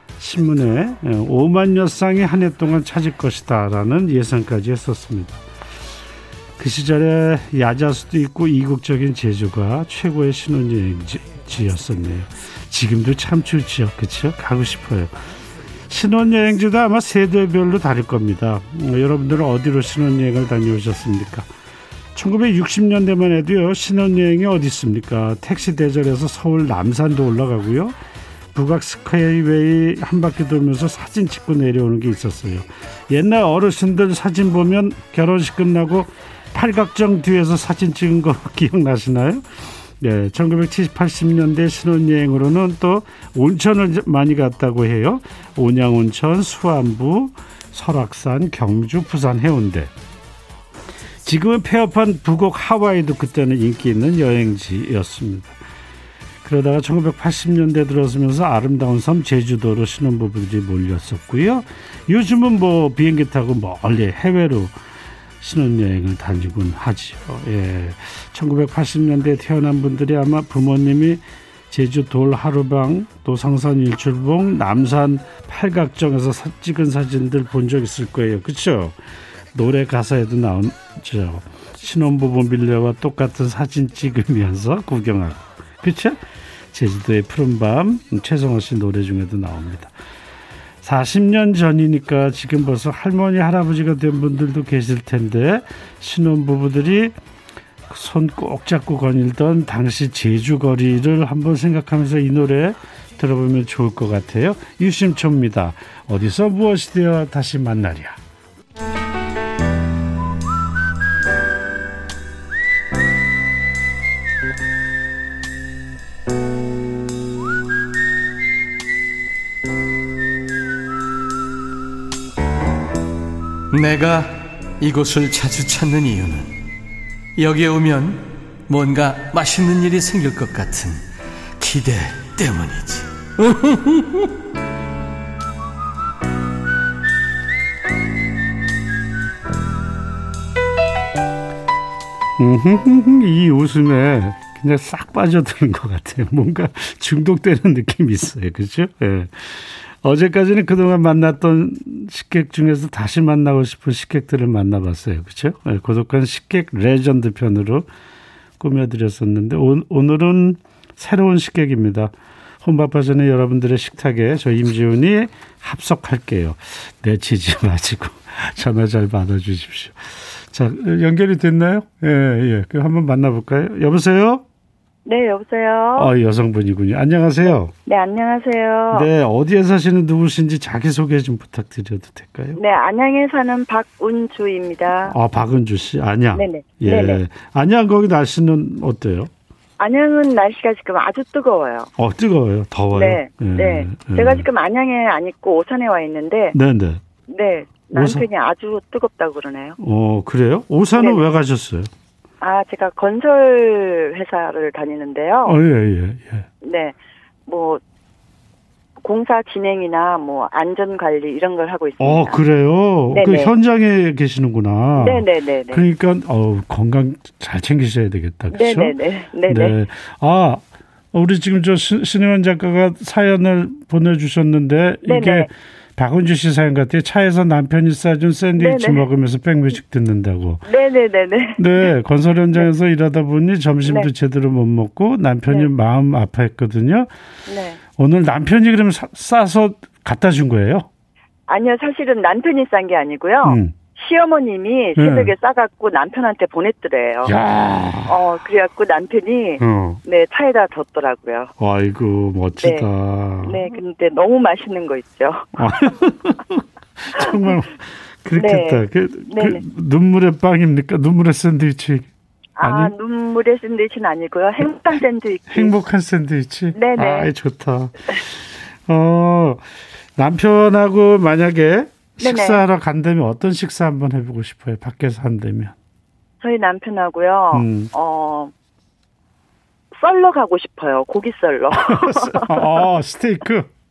신문에 5만여 예, 쌍이 한 해 동안 찾을 것이다라는 예상까지 했었습니다. 그 시절에 야자수도 있고 이국적인 제주가 최고의 신혼여행지였었네요. 지금도 참 좋지요. 그렇죠? 가고 싶어요. 신혼여행지도 아마 세대별로 다를 겁니다. 여러분들은 어디로 신혼여행을 다녀오셨습니까? 1960년대만 해도요, 신혼여행이 어디 있습니까? 택시 대절에서 서울 남산도 올라가고요. 북악 스카이웨이 한 바퀴 돌면서 사진 찍고 내려오는 게 있었어요. 옛날 어르신들 사진 보면 결혼식 끝나고 팔각정 뒤에서 사진 찍은 거 기억나시나요? 네, 1970, 80년대 신혼여행으로는 또 온천을 많이 갔다고 해요. 온양온천, 수안부, 설악산, 경주, 부산, 해운대. 지금은 폐업한 북옥 하와이도 그때는 인기 있는 여행지였습니다. 그러다가 1980년대 들어서면서 아름다운 섬 제주도로 신혼부부들이 몰렸었고요. 요즘은 뭐 비행기 타고 멀리 해외로 신혼여행을 다니곤 하지요. 예. 1980년대 태어난 분들이 아마 부모님이 제주 돌 하루방, 또 성산 일출봉, 남산 팔각정에서 사, 찍은 사진들 본 적 있을 거예요. 그렇죠? 노래 가사에도 나오죠. 신혼부부 밀려와 똑같은 사진 찍으면서 구경하고. 그렇죠? 제주도의 푸른밤 최성원 씨 노래 중에도 나옵니다. 40년 전이니까 지금 벌써 할머니 할아버지가 된 분들도 계실 텐데 신혼부부들이 손 꼭 잡고 거닐던 당시 제주 거리를 한번 생각하면서 이 노래 들어보면 좋을 것 같아요. 유심초입니다. 어디서 무엇이 되어 다시 만나랴. 내가 이곳을 자주 찾는 이유는 여기에 오면 뭔가 맛있는 일이 생길 것 같은 기대 때문이지. 음, 이 웃음에 그냥 싹 빠져드는 것 같아요. 뭔가 중독되는 느낌이 있어요. 그죠? 예. 어제까지는 그동안 만났던 식객 중에서 다시 만나고 싶은 식객들을 만나봤어요. 예, 고독한 식객 레전드 편으로 꾸며드렸었는데, 오, 오늘은 새로운 식객입니다. 혼밥하 전에 여러분들의 식탁에 저 임지훈이 합석할게요. 내치지 마시고 전화 잘 받아주십시오. 자, 연결이 됐나요? 예, 예. 그 한번 만나볼까요? 여보세요? 네, 여보세요. 아, 여성분이군요. 안녕하세요. 네, 안녕하세요. 네, 어디에 사시는 누구신지 자기소개 좀 부탁드려도 될까요? 네, 안양에 사는 박운주입니다. 아, 박은주 씨. 안양. 네네. 예. 네네. 안양 거기 날씨는 어때요? 안양은 날씨가 지금 아주 뜨거워요. 어, 뜨거워요. 더워요. 네, 예, 네. 예. 제가 지금 안양에 안 있고 오산에 와 있는데, 네, 네. 네, 남편이 아주 뜨겁다고 그러네요. 어, 그래요? 오산은 네네. 왜 가셨어요? 아, 제가 건설 회사를 다니는데요. 어, 예, 예, 예. 네, 뭐 공사 진행이나 뭐 안전 관리 이런 걸 하고 있습니다. 어, 그래요? 그 네네. 현장에 계시는구나. 네네네. 그러니까, 어 건강 잘 챙기셔야 되겠다. 그렇죠? 네네네. 네네. 네. 아, 우리 지금 저 신- 신혜원 작가가 사연을 보내주셨는데 이게 네네. 박은주 씨 사연 같아요. 차에서 남편이 싸준 샌드위치 네네. 먹으면서 백뮤직 듣는다고. 네네네네. 네, 건설 현장에서 일하다 보니 점심도 네. 제대로 못 먹고 남편이 네. 마음 아파했거든요. 네. 오늘 남편이 그럼 사- 싸서 갖다 준 거예요? 아니요, 사실은 남편이 싼 게 아니고요. 음. 시어머님이 새벽에 싸갖고 남편한테 보냈더래요. 야, 어, 그래갖고 남편이 어, 네 차에다 뒀더라고요. 아이고 멋지다. 네, 근데 너무 맛있는 거 있죠. 정말 그렇겠다. 네. 그. 그 눈물의 빵입니까? 눈물의 샌드위치. 아, 아니? 눈물의 샌드위치는 아니고요. 행복한 샌드위치. 행복한 샌드위치. 네네. 아, 좋다. 어, 남편하고 만약에 식사하러 간다면 어떤 식사 한번 해보고 싶어요? 밖에서 한다면. 저희 남편하고요. 음. 어, 썰러 가고 싶어요. 고기 썰러. 어, 스테이크.